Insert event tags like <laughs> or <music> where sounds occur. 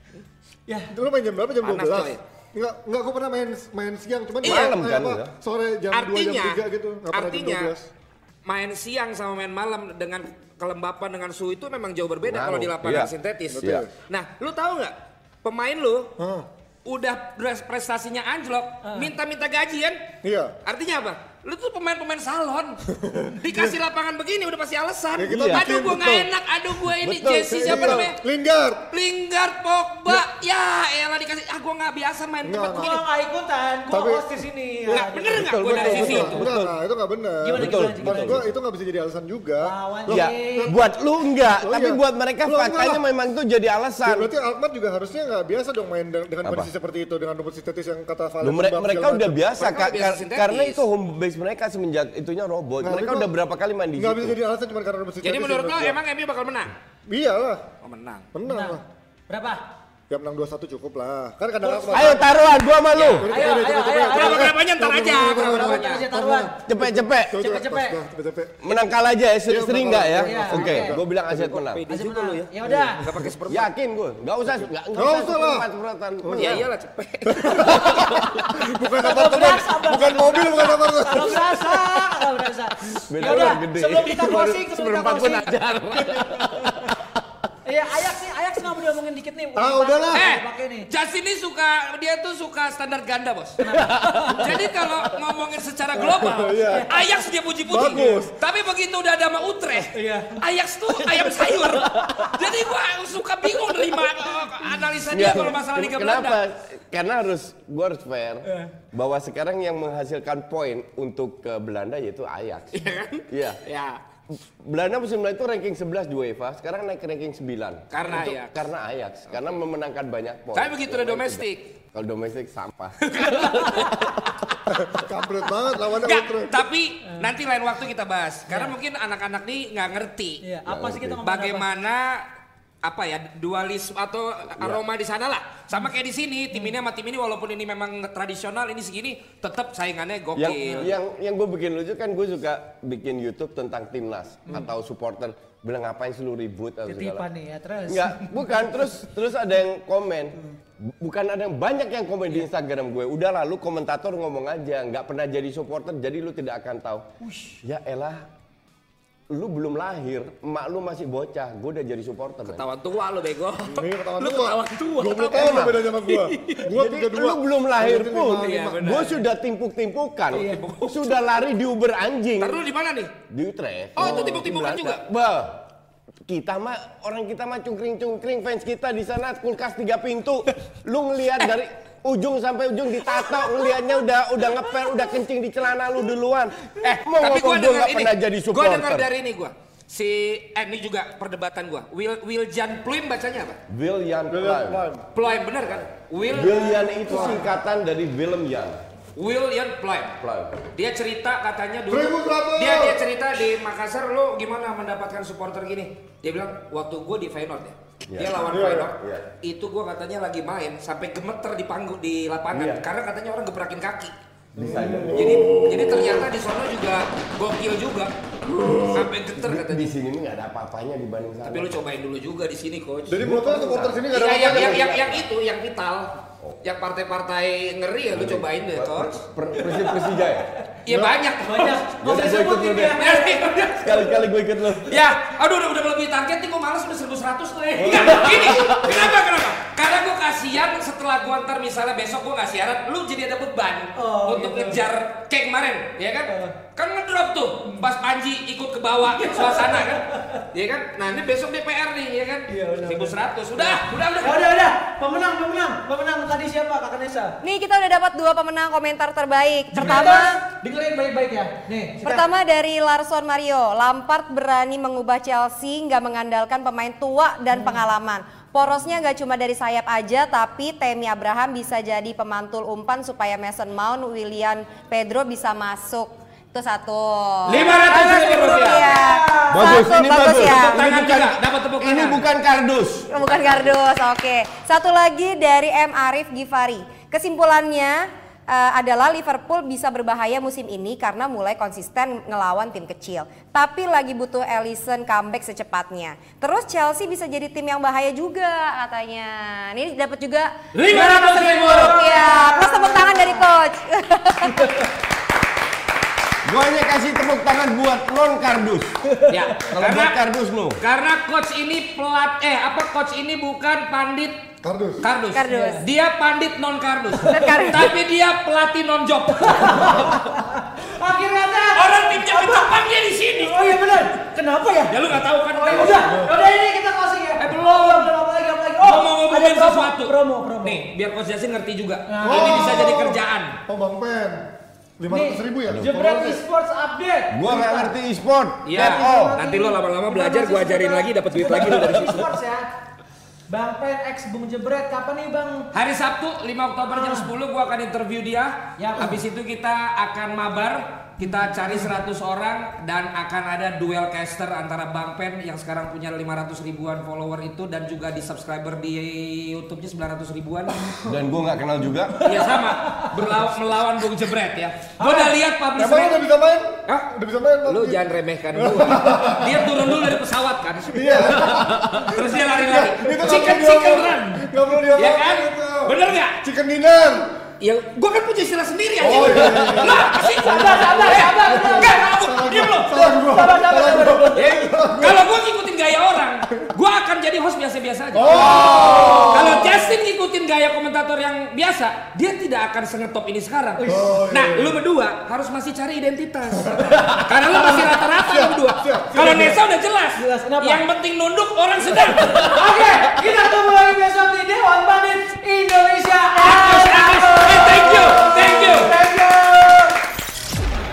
Ya. Dulu main jam berapa? Jam Panas, 12? coy. Enggak, enggak gua pernah main main siang, cuman Iya. Malam eh, kan, apa, ya? sore jam 2 jam artinya 3 gitu, enggak pernah jam artinya 12. main siang sama main malam dengan kelembapan dengan suhu itu memang jauh berbeda kalau di lapangan iya. sintetis. Iya. Nah, lu tahu nggak pemain lu Hah. udah pres- prestasinya anjlok, minta-minta gaji kan? Iya. Artinya apa? Lu tuh pemain-pemain salon. <laughs> Dikasih lapangan begini udah pasti alasan. Ya, kita Iya. Aduh nggak betul. enak, aduh gua ini Betul. Jesse siapa Iya. namanya? Lingard. Lingard, Pogba, ya elah dikasih, ah gua nggak biasa main Nggak, tempat nggak. begini. Gua nggak ikutan, gua Tapi- host di sini. Nggak, Ya, bener gitu. nggak gua dari sisi betul. itu? Enggak, itu enggak benar. Gimana, Betul, gimana, Maksud gimana? gua itu enggak bisa jadi alasan juga. Lawan Ya, buat lu enggak, Oh, tapi iya. buat mereka faktanya memang itu jadi Ya, alasan. berarti Alkmaar juga harusnya nggak biasa dong main de- dengan kondisi seperti itu dengan rumput sintetis yang kata Valen. mereka udah biasa, karena itu home base mereka semenjak itunya robot. Nah, mereka udah berapa kali main di situ. bisa jadi alasan cuma karena. Jadi menurut lo emang MU bakal menang? Iyalah, Oh menang. menang lah. Berapa? Ya menang 2-1 cukup lah. Kan kadang Alkmaar. Ayo taruhan, gua sama lu. Ayo, ayo, ayo, berapanya ntar aja. Taruhan. Cepet-cepet. Cepet-cepet. Cepet-cepet. Menang kalah aja ya, sering, Iya, sering bakal. nggak ya? Iya, Oke, oke. gua bilang Aset menang. Aja menang. Ya udah. Gak pakai seperempat. Yakin gue, nggak usah, Nggak usah lah. seperempat, seperempatan. Iya iyalah cepet. <laughs> Bukan apartemen, bukan mobil, bukan apartemen. Gak berasa, gak berasa. Beda Ya gede. sebelum kita closing, sebelum kita closing. <laughs> Iya, Ajax nih, Ajax nggak mau diomongin dikit nih. Ah, udahlah. Eh, nih. Justin ini suka dia tuh suka standar ganda bos. Jadi kalau ngomongin secara global, <laughs> Iya. Ajax dia puji-puji. Bagus. Tapi begitu udah ada sama Utrecht, Iya. Ajax tuh ayam sayur. Jadi gua suka bingung nerima uh, analisa dia kalau masalah Liga Kenapa? Belanda. Karena harus gue harus fair Iya. bahwa sekarang yang menghasilkan poin untuk ke Belanda yaitu Ajax. Iya kan? Iya. Ya. Belanda musim lalu itu ranking 11 di UEFA, sekarang naik ke ranking 9. Karena Untuk- Ajax. Karena Ajax, karena memenangkan banyak poin. Tapi begitu lain domestik. tidak. Kalau domestik sampah. <laughs> Kampret banget lawannya tapi nanti lain waktu kita bahas. Karena mungkin anak-anak nih nggak ngerti Iya, apa sih kita bagaimana apa ya dualisme atau aroma di sana lah. Sama kayak di sini, tim ini sama tim ini walaupun ini memang tradisional ini segini, tetap saingannya yang gokil. yang yang gue bikin lucu kan gue suka bikin YouTube tentang timnas atau supporter bilang ngapain sih lu ribut atau segala. Nih ya, terus. Enggak, bukan. Terus terus ada yang komen. Bu- Bukan ada yang banyak yang komen di Instagram gue. Udah lalu komentator ngomong aja, nggak pernah jadi supporter, jadi lu tidak akan tahu. Ya elah, lu belum lahir, emak lu masih bocah, gue udah jadi supporter. Ketahuan tua lo bego. Ketahuan Lu tua. ketahuan tua. 20 tahun lo bedanya sama gua. Gua Jadi 32. lu belum lahir pun, Iya, gue sudah timpuk-timpukan, sudah lari di Uber anjing lu di mana nih? di Utrecht. Oh, itu timpuk-timpukan juga? Bah, kita mah orang kita mah cungkring-cungkring fans kita di sana kulkas tiga pintu. <laughs> Lu ngelihat dari ujung sampai ujung ditato ngelihatnya <laughs> udah udah ngepel udah kencing di celana lu duluan. Eh, mau Tapi ngomong gua gue nggak ini. pernah jadi Gua supporter. dengar dari ini gua. Si eh ini juga perdebatan gua. Will Wiljan Pluim bacanya apa? William William Prime. Prime. Pluim bener kan? Will William itu singkatan dari Willem Jan. William Pluim. Prime. Dia cerita katanya dulu. Dia dia cerita di Makassar lo gimana mendapatkan supporter gini. Dia bilang waktu gue di Feyenoord ya. Dia lawan Iya, Feyenoord. iya. Itu gue katanya lagi main sampai gemeter di panggung di lapangan Iya. karena katanya orang gebrakin kaki. Bisa jadi. Jadi jadi ternyata di sana juga gokil juga. Sampai geter Di katanya. sini nih nggak ada apa-apanya dibanding sana. Tapi lu cobain dulu juga di sini coach. Jadi menurut lo supporter sini gak ada Iya, yang, apa-apa yang, ya? yang, yang itu, yang vital. Yang partai-partai ngeri ya lu cobain deh coach. Per- Persija ya? <laughs> Iya banyak. Banyak. Gak usah sebutin ya. Sekali-kali gue ikut lo. Ya, aduh udah udah melebihi target nih gue malas udah 1100 tuh. Eh. Enggak, gini. Kenapa kenapa? Karena gue kasihan setelah gue ntar misalnya besok gue nggak siaran, lu jadi ada beban Oh, untuk gitu. ngejar kayak kemarin, ya kan? Oh. Kan ngedrop tuh, pas Panji ikut ke bawah suasana kan, ya kan? Nah ini besok DPR nih, ya kan? Iya, benar, 1100, udah, udah, udah. Ya udah udah, pemenang pemenang pemenang tadi siapa Kakak Nesa? Nih kita udah dapat dua pemenang komentar terbaik. Pertama, dengerin baik-baik ya. Nih, kita- Pertama dari Larson Mario, Lampard berani mengubah Chelsea nggak mengandalkan pemain tua dan pengalaman. Porosnya nggak cuma dari sayap aja, tapi Temi Abraham bisa jadi pemantul umpan supaya Mason Mount, William Pedro bisa masuk. Itu satu. 500 ribu rupiah. Bagus, Satu, ini bagus bagus. ya. Tangan juga, dapat tepuk Ini bukan kardus. Bukan kardus, oke. Satu lagi dari M Arif Gifari. Kesimpulannya eh, adalah Liverpool bisa berbahaya musim ini karena mulai konsisten ngelawan tim kecil. Tapi lagi butuh Alisson comeback secepatnya. Terus Chelsea bisa jadi tim yang bahaya juga katanya. Ini dapat juga 500 ribu rupiah. Plus tepuk tangan dari coach. <laughs> Gue hanya kasih tepuk tangan buat non kardus. <laughs> Ya, Kalau buat kardus no. Karena coach ini pelat eh apa coach ini bukan pandit Kardus. kardus. Kardus. Dia pandit non kardus. kardus. Tapi dia pelatih non job. <laughs> akhirnya ada. Orang timnya kecepak dia di sini. Oh iya benar. Kenapa ya? Ya lu nggak tahu kan? Oh ya udah, udah ini kita closing ya. Eh, belum. belum apa lagi apa lagi. Gua mau ngomongin ada promo, sesuatu. Promo, promo. Nih, biar coach Yasin ngerti juga. Nah. Ini bisa jadi kerjaan. Oh Bang Pen. 500 ribu ya? Jebret esports update. Gue nggak ngerti e-sport. Iya. All. Nanti lu lama-lama belajar, gua ajarin lagi, dapat duit lagi dari. Esports ya. Bang Pen X Bung Jebret kapan nih Bang? Hari Sabtu 5 Oktober jam 10 gua akan interview dia. Ya. Habis itu kita akan mabar, kita cari 100 orang dan akan ada duel caster antara Bang Pen yang sekarang punya 500 ribuan follower itu dan juga di subscriber di YouTube-nya 900 ribuan. Dan gue nggak kenal juga. Iya sama, berlawan melawan Bung Jebret ya. Gua udah lihat Emang publisher. udah bisa main? Hah? Udah bisa main? Lu jangan remehkan gua. Dia turun dulu dari pesawat kan. Iya. Terus dia lari-lari. Chicken chicken run. Nggak perlu diomong Ya kan? Bener nggak? Chicken dinner. Ya, gua kan punya istilah sendiri aja. Oh, iya, iya, iya. Lah, kasih Sabar, sabar, Eh, sabar. Enggak, kamu diam gua. Sabar, sabar, sabar. Ya, kalau gua ngikutin gaya orang, gua akan jadi host biasa-biasa aja. Oh. Kalau Justin ngikutin gaya komentator yang biasa, dia tidak akan sengetop ini sekarang. Oh, iya, nah, lu berdua harus masih cari identitas. Karena lu masih rata-rata lu berdua. Kalau Nesa udah jelas. Jelas, kenapa? Yang penting nunduk orang sedang. Oke, kita tunggu lagi besok di Dewan Bandit Indonesia.